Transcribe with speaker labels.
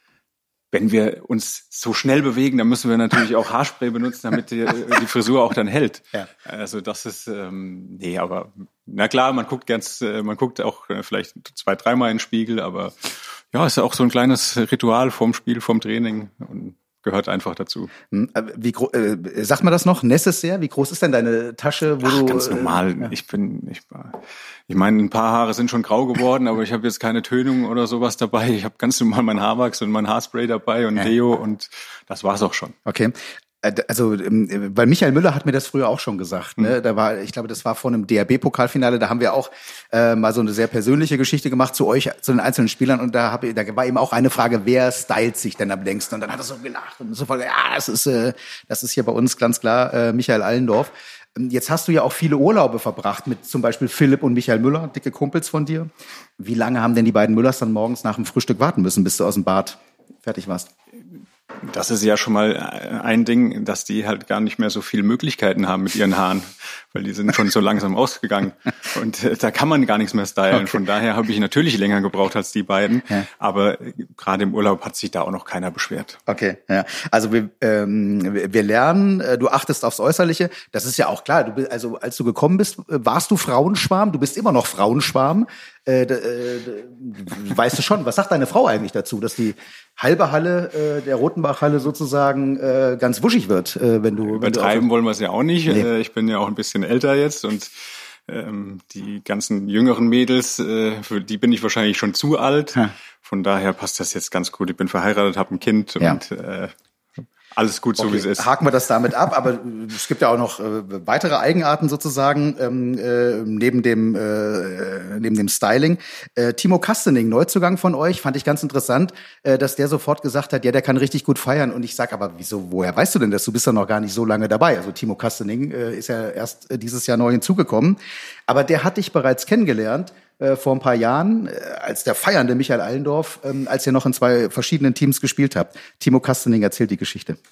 Speaker 1: wenn wir uns so schnell bewegen, dann müssen wir natürlich auch Haarspray benutzen, damit die, die Frisur auch dann hält.
Speaker 2: Ja.
Speaker 1: Also das ist, ähm, nee, aber na klar, man guckt ganz, äh, man guckt auch äh, vielleicht zwei, dreimal in den Spiegel, aber ja, ist ja auch so ein kleines Ritual vorm Spiel, vorm Training und gehört einfach dazu.
Speaker 2: Hm, äh, Wie äh, sag mal das noch? Necessaire? Wie groß ist denn deine Tasche, wo
Speaker 1: Ach,
Speaker 2: du
Speaker 1: ganz
Speaker 2: äh,
Speaker 1: normal. Ich bin, ich ich meine, ein paar Haare sind schon grau geworden, aber ich habe jetzt keine Tönung oder sowas dabei. Ich habe ganz normal mein Haarwachs und mein Haarspray dabei und Deo und das war's auch schon.
Speaker 2: Okay. Äh, Also, ähm, weil Michael Müller hat mir das früher auch schon gesagt. Ne? Da war, ich glaube, das war vor einem DRB-Pokalfinale. Da haben wir auch äh, mal so eine sehr persönliche Geschichte gemacht zu euch, zu den einzelnen Spielern. Und da, hab, ich- da war eben auch eine Frage, wer stylt sich denn am längsten? Und dann hat er so gelacht und so voll, ja, das ist, äh, das ist hier bei uns ganz klar äh, Michael Allendorf. Ähm, Jetzt hast du ja auch viele Urlaube verbracht mit zum Beispiel Philipp und Michael Müller, dicke Kumpels von dir. Wie lange haben denn die beiden Müllers dann morgens nach dem Frühstück warten müssen, bis du aus dem Bad fertig warst?
Speaker 1: Das ist ja schon mal äh, ein Ding, dass die halt gar nicht mehr so viele Möglichkeiten haben mit ihren Haaren, weil die sind schon so langsam ausgegangen und äh, da kann man gar nichts mehr stylen. Von daher habe ich natürlich länger gebraucht als die beiden,
Speaker 2: Ja.
Speaker 1: aber äh, gerade im Urlaub hat sich da auch noch keiner beschwert.
Speaker 2: Okay, ja. Also wir, ähm, wir lernen, du achtest aufs Äußerliche. Das ist ja auch klar. Du bist, also als du gekommen bist, warst du Frauenschwarm. Du bist immer noch Frauenschwarm. Äh, äh, weißt du schon? Was sagt deine Frau eigentlich dazu, dass die halbe Halle äh, der Rotenbach-Halle sozusagen äh, ganz wuschig wird, äh, wenn du wenn du
Speaker 1: Übertreiben wollen wir es ja auch nicht.
Speaker 2: Nee.
Speaker 1: Äh, Ich bin ja auch ein bisschen älter jetzt und ähm, die ganzen jüngeren Mädels, äh, für die bin ich wahrscheinlich schon zu alt. Von daher passt das jetzt ganz gut. Ich bin verheiratet, habe ein Kind
Speaker 2: Ja.
Speaker 1: und äh, alles gut, so wie es ist.
Speaker 2: Haken wir das damit ab, aber es gibt ja auch noch äh, weitere Eigenarten sozusagen ähm, äh, neben dem äh, neben dem Styling. Äh, Timo Kastening, Neuzugang von euch, fand ich ganz interessant, äh, dass der sofort gesagt hat, ja, der kann richtig gut feiern. Und ich sag, aber wieso, woher weißt du denn das? Du bist ja noch gar nicht so lange dabei. Also Timo Kastening äh, ist ja erst dieses Jahr neu hinzugekommen, aber der hat dich bereits kennengelernt äh, vor ein paar Jahren, äh, als der feiernde Michael Allendorf, ähm, als ihr noch in zwei verschiedenen Teams gespielt habt. Timo Kastening erzählt die Geschichte.